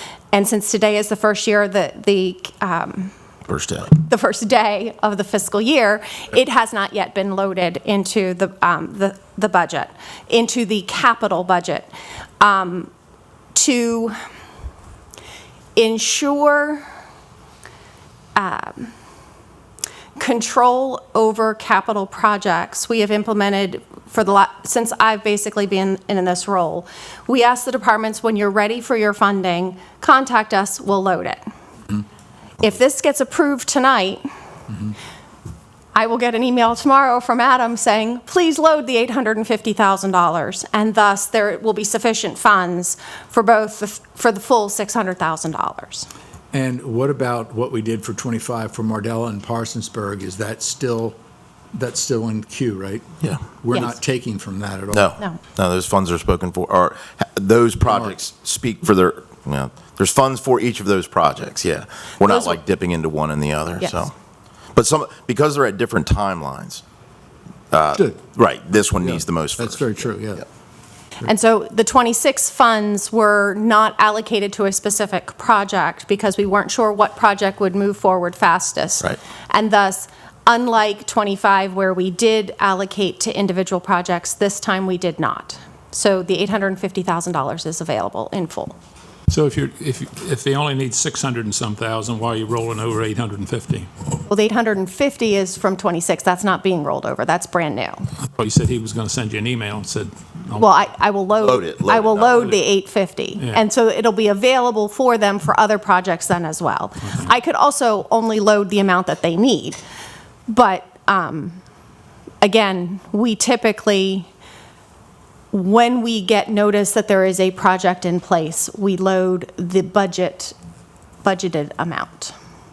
and since today is the first year that the, um, First day. the first day of the fiscal year, it has not yet been loaded into the, um, the, the budget, into the capital budget. Um, To ensure um, control over capital projects, we have implemented for the, la- since I've basically been in this role, we ask the departments, when you're ready for your funding, contact us, we'll load it if this gets approved tonight, I will get an email tomorrow from Adam saying, please load the $850,000, and thus there will be sufficient funds for both, the f- for the full $600,000. And what about what we did for 25 for Mardella and Parsonsburg? Is that still, that's still in queue, right? Yeah. We're Yes. not taking from that at all? No. No. those funds are spoken for, or ha- those projects speak for their, you know, there's funds for each of those projects, yeah. We're not Those are- like dipping into one and the other, Yes. so. But some, because they're at different timelines, uh, Good. right, this one needs the most That's first. very true, yeah. And so the 26 funds were not allocated to a specific project because we weren't sure what project would move forward fastest. Right. And thus, unlike 25, where we did allocate to individual projects, this time we did not. So the $850,000 is available in full. So if you're, if, if they only need 600 and some thousand, why are you rolling over 850? Well, the 850 is from 26, that's not being rolled over, that's brand new. Well, you said he was going to send you an email and said, I'll- Well, I, I will load. Load it, load I it, will not load load the 850. Yeah. And so it'll be available for them for other projects then as well. I could also only load the amount that they need. But um, again, we typically, when we get notice that there is a project in place, we load the budget, budgeted amount.